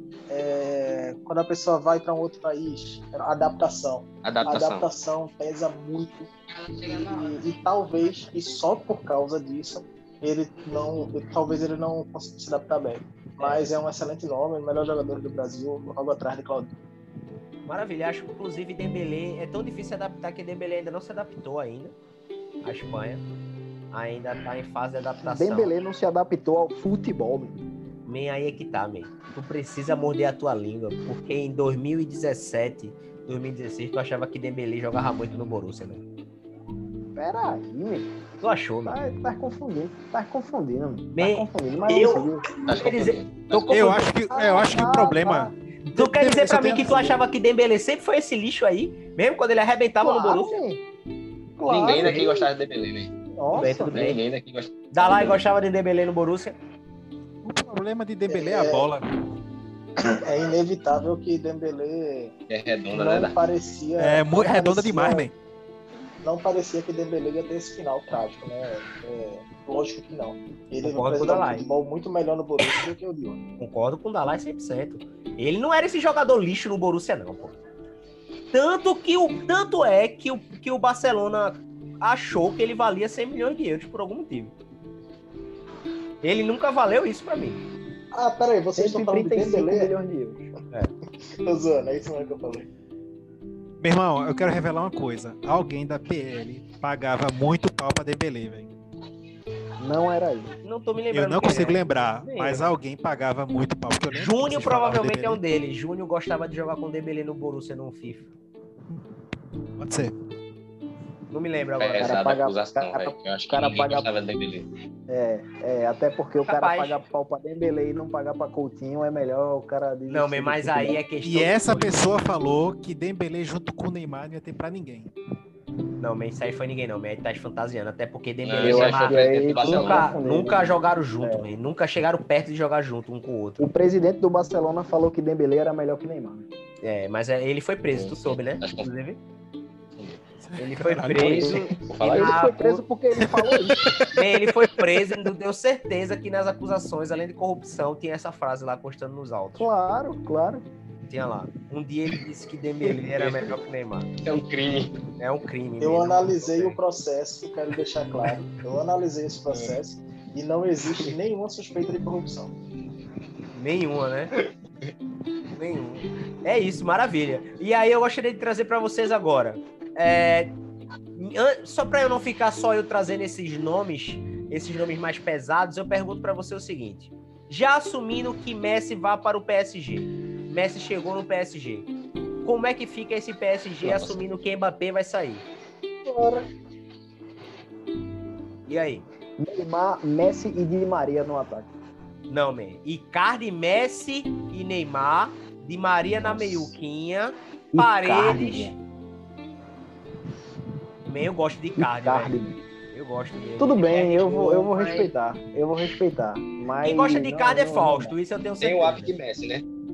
É, quando a pessoa vai para um outro país, adaptação. A Adaptação. adaptação pesa muito e, e talvez e só por causa disso ele não, talvez ele não consiga se adaptar bem. Mas é um excelente nome, o melhor jogador do Brasil, logo atrás de Claudio. Maravilha, acho que inclusive Dembele é tão difícil se adaptar que Dembele ainda não se adaptou ainda à Espanha. Ainda tá em fase de adaptação. Dembele não se adaptou ao futebol, meu. Man, aí é que tá, man. Tu precisa morder a tua língua, porque em 2017, 2016, tu achava que Dembele jogava muito no Borussia, né? Pera aí, meu. Tu achou, Tá, mano? tá confundindo. Tá confundindo, meu. Tá confundindo. Mas eu- não Tá Quer dizer, Eu acho que, eu acho que o problema. Tu quer dizer pra mim que tu achava que Dembele sempre foi esse lixo aí? Mesmo quando ele arrebentava no Borussia? Claro, Ninguém daqui gostava de Dembele, né? Nossa, Bem, tudo bem. Ninguém daqui gostava. Dalai gostava de Dembele no Borussia? O problema de Dembele é a bola. É inevitável que Dembele É redonda, não né? Parecia. É muito não redonda parecia- demais, man. Não parecia que Dembele ia ter esse final trágico, né? É, lógico que não. Ele Concordo com o apresentou um Dalai. futebol muito melhor no Borussia do que o hoje. Concordo com o Dalai 100%. Ele não era esse jogador lixo no Borussia, não, pô. Tanto, que o, tanto é que o, que o Barcelona achou que ele valia 100 milhões de euros por algum motivo. Ele nunca valeu isso pra mim. Ah, peraí, vocês estão falando de 135 Dembele? milhões de euros. Tô zoando, é isso mesmo que eu falei. Meu irmão, eu quero revelar uma coisa. Alguém da PL pagava muito pau pra Dembele, velho. Não era ele. Não tô me lembrando. Eu não consigo é. lembrar, Nem mas alguém pagava muito pau. porque Júnior provavelmente é um deles. Júnior gostava de jogar com Dembele no Borussia no FIFA. Pode ser. Não me lembro agora. Pesada paga- acusação, cara- velho. Eu acho que cara ninguém paga- gostava de Dembele. É, é, até porque o cara pagar pau pra Dembele e não pagar pra Coutinho é melhor o cara dizer Não, mas aí é questão. E essa pessoa falou que Dembele junto com o Neymar não ia ter pra ninguém. Não, mas isso aí foi ninguém, não. Mas aí tá fantasiando. Até porque Dembele isso e Neymar nunca, confundindo. nunca jogaram junto, É. man. Nunca chegaram perto de jogar junto um com o outro. O presidente do Barcelona falou que Dembele era melhor que Neymar. É, mas é- ele foi preso, tu soube, né? acho que- Inclusive. Ele foi Caralho, preso. Vou falar Ele isso. Foi preso porque ele falou isso. Bem, ele foi preso e não deu certeza que nas acusações, além de corrupção, tinha essa frase lá constando nos autos. Claro, claro. Tinha lá. Um dia ele disse que Dembele era melhor que Neymar. É um crime. É um crime. Eu mesmo. analisei o processo, quero deixar claro. Eu analisei esse processo e não existe nenhuma suspeita de corrupção. Nenhuma, né? Nenhuma. É isso, maravilha. E aí eu gostaria de trazer para vocês agora. É, só para eu não ficar só eu trazendo esses nomes, esses nomes mais pesados, eu pergunto para você o seguinte: já assumindo que Messi vá para o PSG, Messi chegou no PSG, como é que fica esse PSG Nossa. assumindo que Mbappé vai sair? Ora, E aí? Neymar, Messi e Di Maria no ataque. Não, man. Icardi, Messi e Neymar, Di Maria na Nossa. meiuquinha, Icardi, Paredes. Man, eu gosto de Icardi, Icardi. velho. Eu gosto dele. Tudo bem, perde eu vou, eu vou mas- respeitar. Eu vou respeitar. Mas Quem gosta de não, Icardi é Fausto, isso eu tenho Tem certeza. o app de Messi, né?